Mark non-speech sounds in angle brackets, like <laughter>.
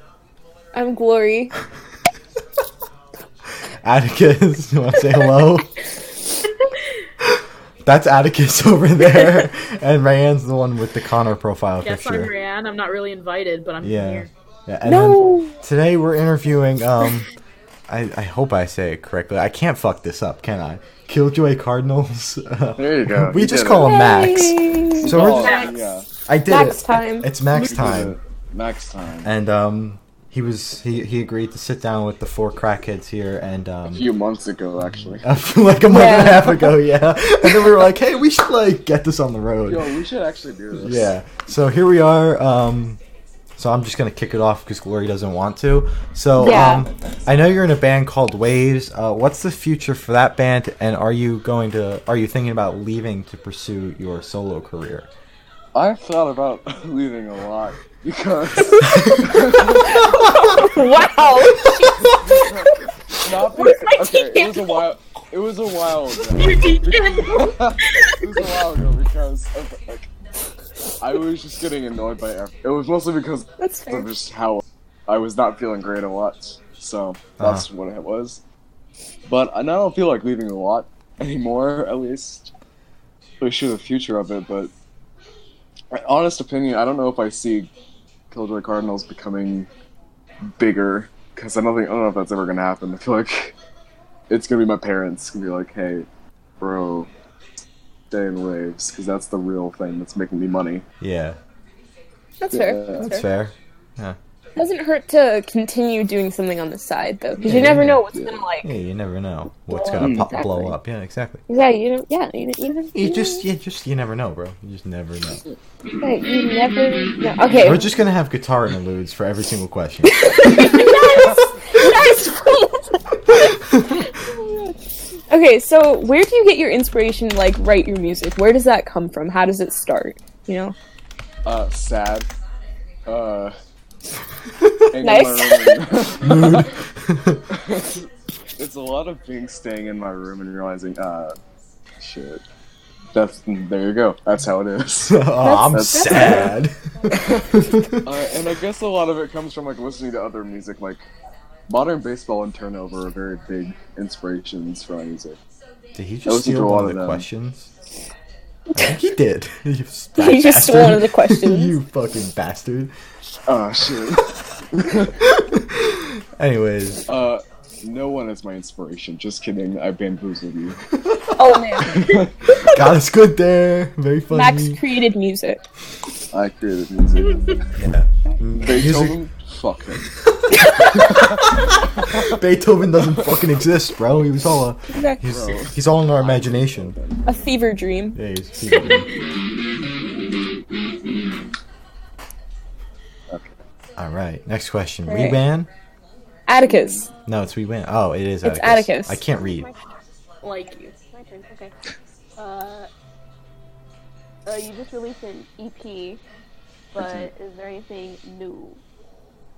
I'm Glory. Atticus, <laughs> you want to say <laughs> hello? That's Atticus <laughs> over there, and Rayanne's the one with the Connor profile Yes, I'm picture. Ryan. I'm not really invited, but I'm Yeah. <laughs> here. yeah. And No. then today we're interviewing. Um, I I hope I say it correctly. I can't fuck this up, can I? Killjoy Cardinals. There you go. <laughs> we You just did call it. him Oh, Max. Yay. So we're, Oh, Max. yeah. I did Max it. time. It's Max You did time. it. Max time. and um, he was he, he agreed to sit down with the four crackheads here and A um, few months ago, actually. <laughs> Uh, like a month and a Yeah. half ago, <laughs> yeah. And then we were like, hey, we should like get this on the Yo, road. we should actually do this. Yeah. So here we are. Um, so I'm just gonna kick it off because Glory doesn't want to. So Yeah. um, I know you're in a band called Waves. Uh, what's the future for that band? And are you going to are you thinking about leaving to pursue your solo career? I've thought about <laughs> leaving a lot because <laughs> <laughs> wow. <laughs> not because, my okay, it was a while. It was a while ago. You're deacon. it was a while ago because of, like, I was just getting annoyed by everything. It was mostly because That's fair. of just how I was not feeling great a lot. So that's what it was. But I now don't feel like leaving a lot anymore, at least. Really sure the future of it, but my honest opinion, I don't know if I see Killjoy Cardinals becoming bigger because I don't think I don't know if that's ever gonna happen. I feel like <laughs> it's gonna be my parents gonna be like, "Hey, bro, stay in waves," because that's the real thing that's making me money. Yeah, That's fair. Yeah. That's that's fair. fair. Doesn't hurt to continue doing something on the side though, because you Yeah, never yeah, know what's yeah. gonna like. Yeah, you never know what's gonna Mm, pop, blow exactly. up. Yeah, exactly. Yeah, you know. Yeah, you, know- you, know- You just, you just, you never know, bro. You just never know. yeah, you never. know. <laughs> Okay. We're just gonna have guitar interludes for every single question. <laughs> yes. Yes. <laughs> please. okay, so where do you get your inspiration? to, Like, write your music. Where does that come from? How does it start? You know. <laughs> Uh, sad. Uh. and Nice. in my room. Mood. <laughs> it's a lot of being staying in my room and realizing, uh, shit. That's there you go. That's how it is. <laughs> Aw, Oh, I'm <laughs> That's- sad. <laughs> Uh, and I guess a lot of it comes from like listening to other music, like modern baseball and turnover are very big inspirations for my music. did he I just listened to steal one a lot of of the them. questions? I think he did. <laughs> you He just stole one of the questions. <laughs> you fucking bastard. Oh shit. <laughs> Anyways, uh, no one is my inspiration. Just kidding. I bamboozled you. Oh man, got us good there. Very funny. Max created <laughs> music. I created music. Yeah. Music, Beethoven, fuck him. Beethoven doesn't fucking exist, bro. He was all a, Exactly. he's, Bro. he's all in our imagination. A fever dream. Yeah, he's, <laughs> he's Okay. all right. Next question. All right. Reban. Atticus. No, it's we win. Oh, it is It's Atticus. Atticus. I can't read. <laughs> like you. My turn. Okay. Uh, uh, you just released an EP, but Mm-hmm. is there anything new?